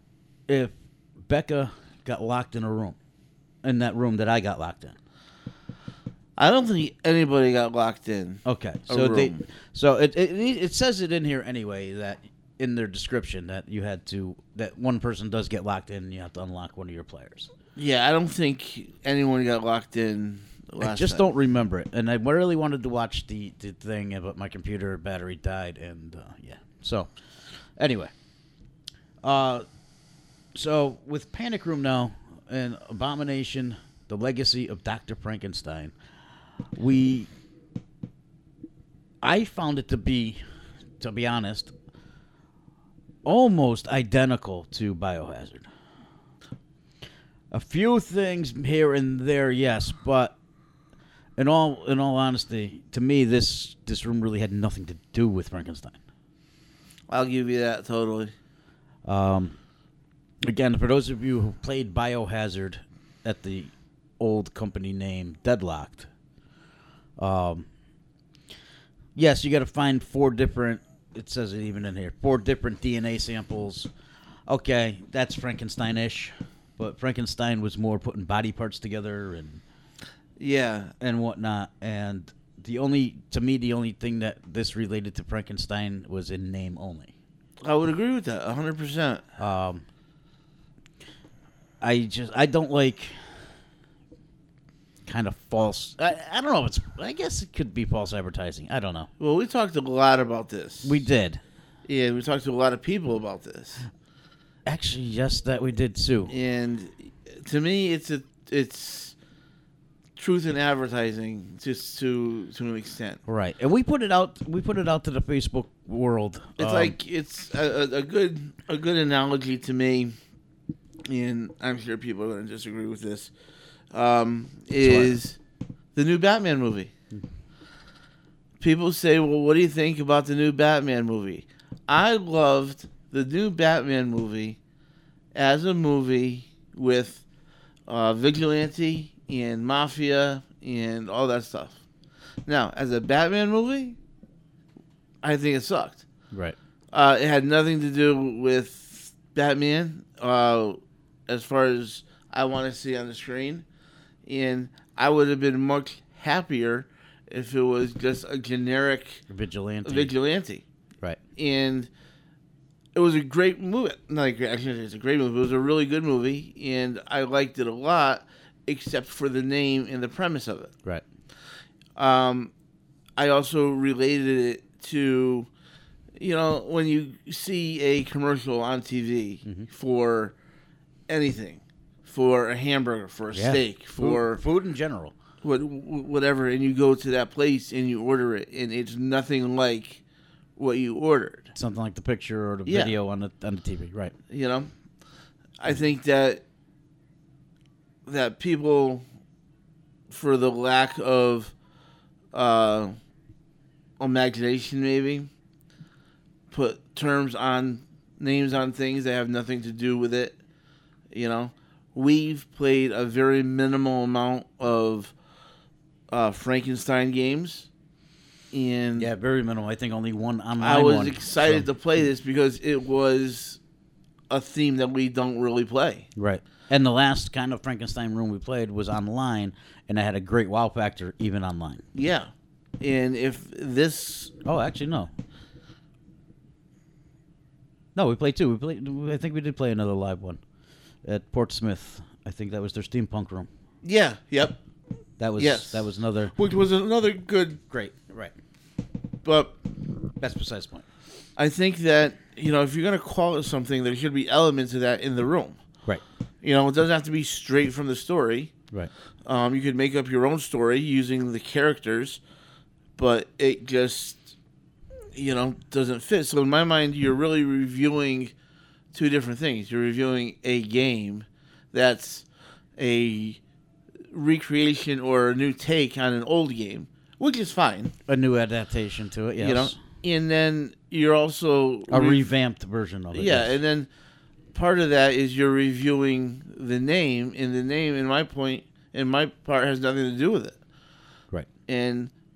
if Becca got locked in a room, in that room that I got locked in. I don't think anybody got locked in. Okay, Mm-hmm. A so they, room. so it, it it says it in here anyway that in their description that you had to that one person does get locked in and you have to unlock one of your players. Yeah, I don't think anyone got locked in. Last I just time. don't remember it, and I really wanted to watch the, the thing, but my computer battery died, and uh, yeah. So, anyway, uh, so with Panic Room now and Abomination, the legacy of Doctor Frankenstein, we, I found it to be, to be honest, almost identical to Biohazard. A few things here and there, yes, but in all in all honesty, to me this this room really had nothing to do with Frankenstein. I'll give you that totally. Um, again, for those of you who played Biohazard at the old company name Deadlocked, um, yes, you got to find four different. It says it even in here. Four different DNA samples. Okay, that's Frankenstein-ish. But Frankenstein was more putting body parts together and Yeah. and whatnot. And the only, to me, the only thing that this related to Frankenstein was in name only. I would agree with that 100%. Um, I just, I don't like kind of false. I, I don't know. If it's, I guess it could be false advertising. I don't know. Well, we talked a lot about this. We did. yeah, we talked to a lot of people about this. Actually, yes, that we did too. And to me it's a it's truth in advertising just to to an extent. Right, and we put it out. We put it out to the Facebook world. It's um, like it's a, a, a good a good analogy to me, and I'm sure people are going to disagree with this. Um, is the new Batman movie? People say, "Well, what do you think about the new Batman movie?" I loved the new Batman movie as a movie with uh, vigilante and mafia and all that stuff. Now, as a Batman movie, I think it sucked. right. Uh, it had nothing to do with Batman, uh, as far as I want to see on the screen. And I would have been much happier if it was just a generic Vigilante. vigilante. right. And it was a great movie. Not a great, I shouldn't say it's a great movie. It was a really good movie, and I liked it a lot, except for the name and the premise of it. Right. Um, I also related it to, you know, when you see a commercial on TV for anything, for a hamburger, for a Yeah. steak, for food, food in general. what, whatever, and you go to that place and you order it, and it's nothing like what you ordered. Something like the picture or the Yeah. video on the on the TV. Right. you know i think that that people for the lack of uh imagination maybe put terms on names on things that have nothing to do with it you know we've played a very minimal amount of uh, frankenstein games and Yeah, very minimal. I think only one online. I was one, excited so- to play this because it was a theme that we don't really play. right. And the last kind of Frankenstein room we played was online, and I had a great wow factor even online. Yeah. And if this Oh, actually, no. No, we played two. We played. I think we did play another live one at Portsmouth. I think that was their steampunk room. Yeah, yep. That was Yes. that was another Which was another good great right. but That's besides the point. I think that, you know, if you're gonna call it something, there should be elements of that in the room. Right, You know, it doesn't have to be straight from the story. right, Um, you could make up your own story using the characters, but it just, you know, doesn't fit. So in my mind, you're really reviewing two different things. You're reviewing a game that's a recreation or a new take on an old game, which is fine, a new adaptation to it. Yes, you know. And then you're also a re- revamped version of it. yeah, yes. and then part of that is you're reviewing the name, and the name, in my point, in my part, has nothing to do with it. right, And